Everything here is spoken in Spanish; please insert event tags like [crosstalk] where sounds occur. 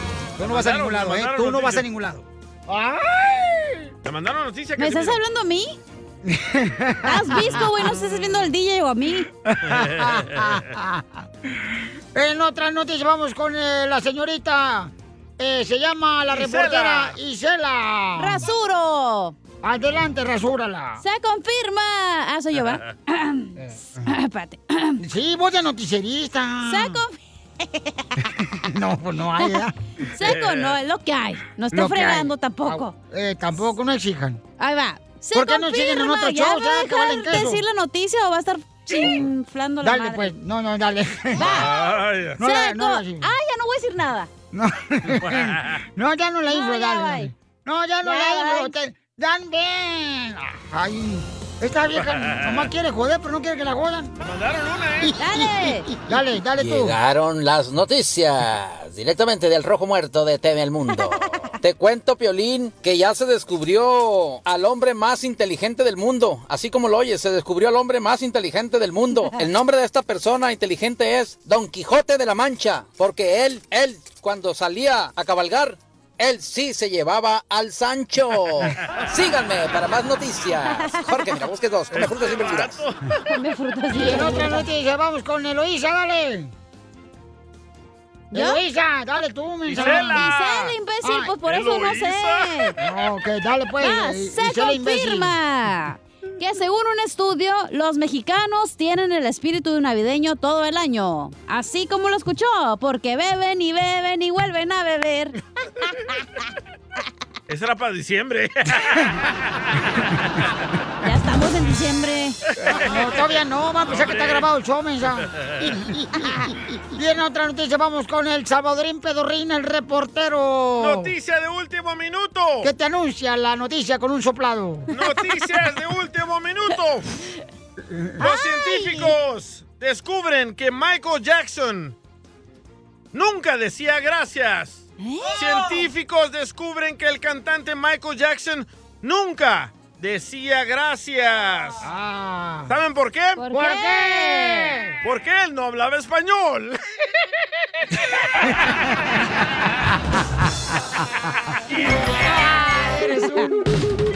Tú no vas a Mandaron, ningún lado, ¿eh? mandaron Tú no vas noticias. a ningún lado. ¿Me mandaron noticia? ¿Me estás Casimiro? hablando [laughs] a mí? ¿Has visto, güey? No sé si estás viendo al DJ o a mí. [laughs] En otras noticias vamos con eh, la señorita. eh, se llama la Isela. reportera Isela. ¡Rasuro! Adelante, rasúrala. ¡Se confirma! Ah, soy yo, [laughs] ¿verdad? [coughs] Espérate. [coughs] Sí, voz de noticierista. Se confirma. No, pues no hay, ¿verdad? [laughs] Eh, Seco, no, es lo que hay. No está Eh, Lo que hay. fregando tampoco. Ah, eh, tampoco, no exijan. Ahí va. Se ¿Por qué no confirma. siguen en otro ¿Ya show? va Ya, a que valen dejar queso. decir la noticia o va a estar chinflando la Dale, madre? pues. No, no, dale. Vaya. [laughs] No la- Seco. no la ah, sigas. ya no voy a decir nada. No, ya no la No, inflo, ya dale, va. dale. No, ya no Ya la va. inflo. te- Dan ven. Ay, esta vieja nomás quiere joder, pero no quiere que la jodan. mandaron una, ¿eh? Dale. [laughs] Dale, dale [laughs] tú. Llegaron las noticias directamente del Rojo Muerto de TV [laughs] El Mundo. Te cuento, Piolín, que ya se descubrió al hombre más inteligente del mundo. Así como lo oyes, se descubrió al hombre más inteligente del mundo. El nombre de esta persona inteligente es Don Quijote de la Mancha. Porque él, él, cuando salía a cabalgar, él sí se llevaba [laughs] al Sancho. Síganme para más noticias. Jorge, mira, busques dos. Come frutas y verduras. Me frutas Y en otra noticia vamos con Eloísa, dale. ¿Yo? Eloísa, dale tú, mensaje. Gisela, imbécil, pues por eso no sé. No, [laughs] ok, dale pues. Va, eh, se Gisela, imbécil. confirma que según un estudio, los mexicanos tienen el espíritu navideño todo el año. Así como lo escuchó, porque beben y beben y vuelven a beber. Esa era para diciembre. [laughs] Ya estamos en diciembre. [laughs] No, todavía no, va a pensar que está grabado el show, [laughs] mensaje. [laughs] Y en otra noticia vamos con el Salvadorín Pedorrín, el reportero. Noticia de último minuto. Que te anuncia la noticia con un soplado. Noticias [laughs] de último minuto. Los científicos descubren que Michael Jackson nunca decía gracias. Científicos descubren que el cantante Michael Jackson nunca decía gracias. ¿Saben por qué? ¿Por, qué? Porque él no hablaba [laughs] español.